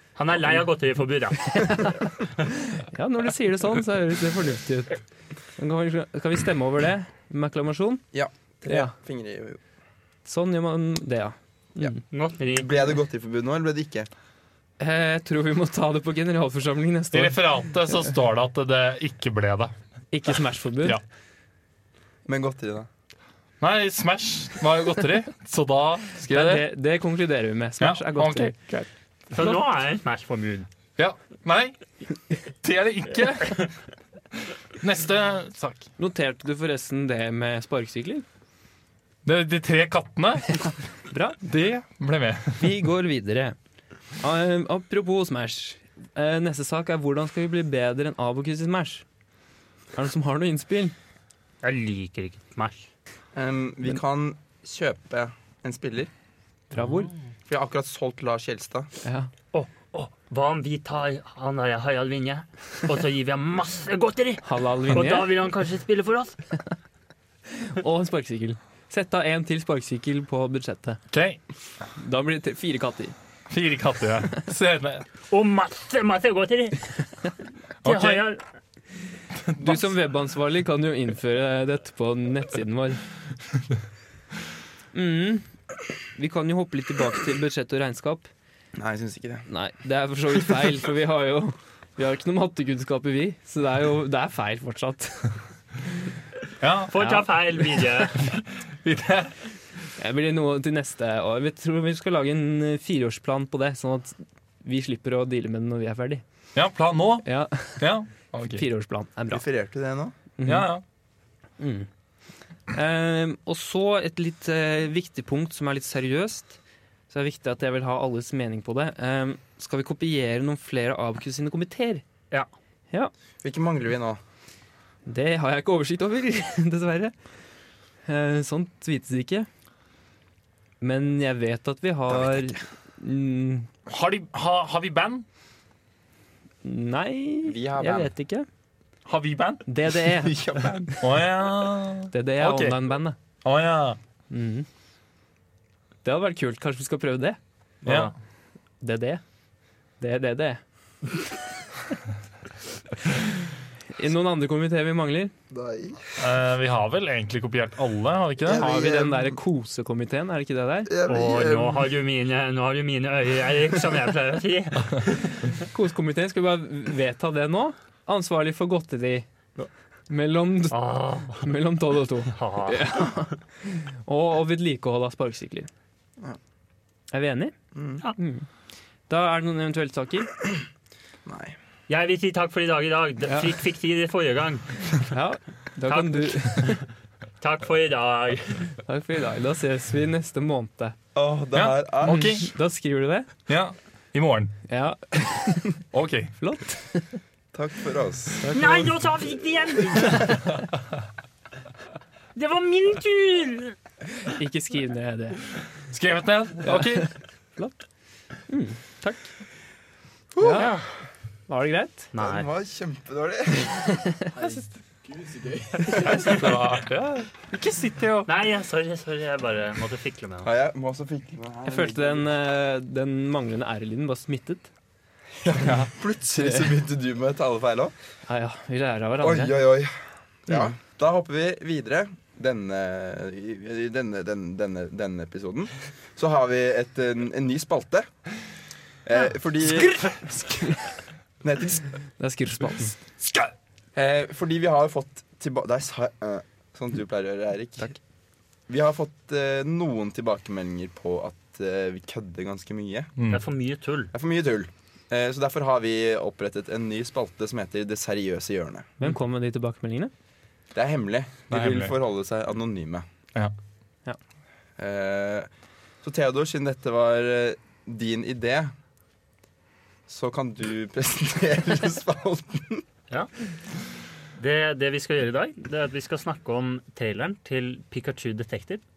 Han er lei av godteriforbud, ja. Ja, når du sier det sånn, så høres det fornuftig ut. Men Kan vi, kan vi stemme over det med akklamasjon? Tre Ja. fingre i jo. Sånn gjør man det, ja. Ja. Mm. Godteri. Ble det godteriforbud nå, eller ble det ikke? Eh, Jeg tror vi må ta det på generalforsamling I neste år. referatet så står det at det ikke ble det. Ikke Smash-forbud. Ja. Men godteri, da? Nei, Smash var jo godteri, så da skrev Det, jeg er det. det, det konkluderer vi med. Smash Ja, er godteri. ok, greit. Så nå er Smash-forbud. Ja. Nei, det er det ikke. Neste sak. Noterte du forresten det med sparkesykler? Det, de tre kattene, Bra. det ble med. Vi går videre. Eh, Apropos Smash. Eh, Neste sak er hvordan skal vi bli bedre enn Abokus i Smash? Er det noen som har noe innspill? Jeg liker ikke Smash. Em, vi kan kjøpe en spiller. Fra hvor? For jeg har akkurat solgt Lars Kjelstad. Ja. Å, hva om vi tar han der Harald Vinje, og så gir vi ham masse godteri? Halal Og da Vinje vil han kanskje spille for oss? og en sparkesykkel. Sett av en til sparkesykkel på budsjettet. Ok, Da blir det til fire katter. Fire katter, ja. Se ned. Og masse, masse godteri! Til Ok. Harald. Du som webansvarlig kan jo innføre dette på nettsiden vår. Mm. Vi kan jo hoppe litt tilbake til budsjett og regnskap. Nei, jeg syns ikke det. Nei, det er for så vidt feil, for vi har jo vi har ikke noe mattekunnskaper, vi. Så det er jo det er feil fortsatt. Ja, Fortsatt feil Vinje. videre. Det blir noe til neste år. Vi tror vi skal lage en eh, fireårsplan på det, sånn at vi slipper å deale med det når vi er ferdig. ja plan nå. Ja, Ja. Ok. Fireårsplan er bra. Refererte du det nå? Mhm. ja, ja. Mm. Ehm, og så et litt eh, viktig punkt som er litt seriøst. Så er det viktig at jeg vil ha alles mening på det. Ehm, skal vi kopiere noen flere av Abacus sine komiteer? Hvilke mangler vi nå? Det har jeg ikke oversikt over, dessverre. Eh, sånt vites det ikke. Men jeg vet at vi har Mm, Har, de, ha, har vi band? Nei, Vi har jeg band. vet ikke. E. Har vi band? DDE. Vi har band. Å ja. DDE E er Ok. online-bandet. Å ja. Mhm. Det hadde vært kult. Kanskje vi skal prøve det? ja. Det er det. Det er E. det det er. I Noen andre komiteer vi mangler? Nei. Eh, vi har vel egentlig kopiert alle, har vi ikke det? Har vi eh, den der kosekomiteen, er det ikke det der? Å, nå har du mine, nå har du mine øyne, Erik, som jeg pleier å si. Kosekomiteen, skal vi bare vedta det nå? Ansvarlig for godteri. Mellom, Ah. Åh, mellom 12 og 2. åh. Og, og vedlikehold av sparkesykler. Er vi enige? Mm. Mm. Da er det noen eventuelle saker. Nei. Jeg vil si takk for i dag i dag. Ja. Fikk, fikk tid i forrige gang. Ja, da kan du Takk for i dag. Takk for i dag. Da ses vi neste måned. Åh, det Ja. her er Ok. Da skriver du det? Ja. I morgen. Ja, OK. flott. Takk for oss. Nei, nå sa vi det igjen! Det var min tur! Ikke skriv ned det. Skrevet ned? OK. Mm. Ja. Var det greit? Den var kjempedårlig. Gud, så gøy. Det var artig. ja. Ikke sitt her og Nei, ja, sorry, sorry, jeg bare måtte fikle med det. Ja, jeg må også fikle med her. Jeg følte den, eh, den manglende R-lyden var smittet. Plutselig så begynte du med talefeil òg. Ah, Ja ja, vi lærer av Oi, hverandre. oi, oi. Ja. Da hopper vi videre. Denne, i- i denne, denne, denne, denne episoden så har vi et, en, en ny spalte. Eh, fordi Den heter Sk- Det er skriftspalten. eh, Fordi vi har fått tilbake Der sa jeg eh, sånn som du pleier å gjøre, Eirik. Vi har fått eh, noen tilbakemeldinger på at eh, vi kødder ganske mye. Mm. Det er for mye tull. Det er for mye tull. Eh, Så derfor har vi opprettet en ny spalte som heter Det seriøse hjørnet. Hvem kom med de tilbakemeldingene? Det er hemmelig. De Det er vil hemmelig. forholde seg anonyme. Ja. Ja. Eh, Så Theodor, siden dette var eh, din idé, så kan du presentere spalten. Det, det vi skal gjøre i dag, det er at vi skal snakke om traileren til Pikachu Detective.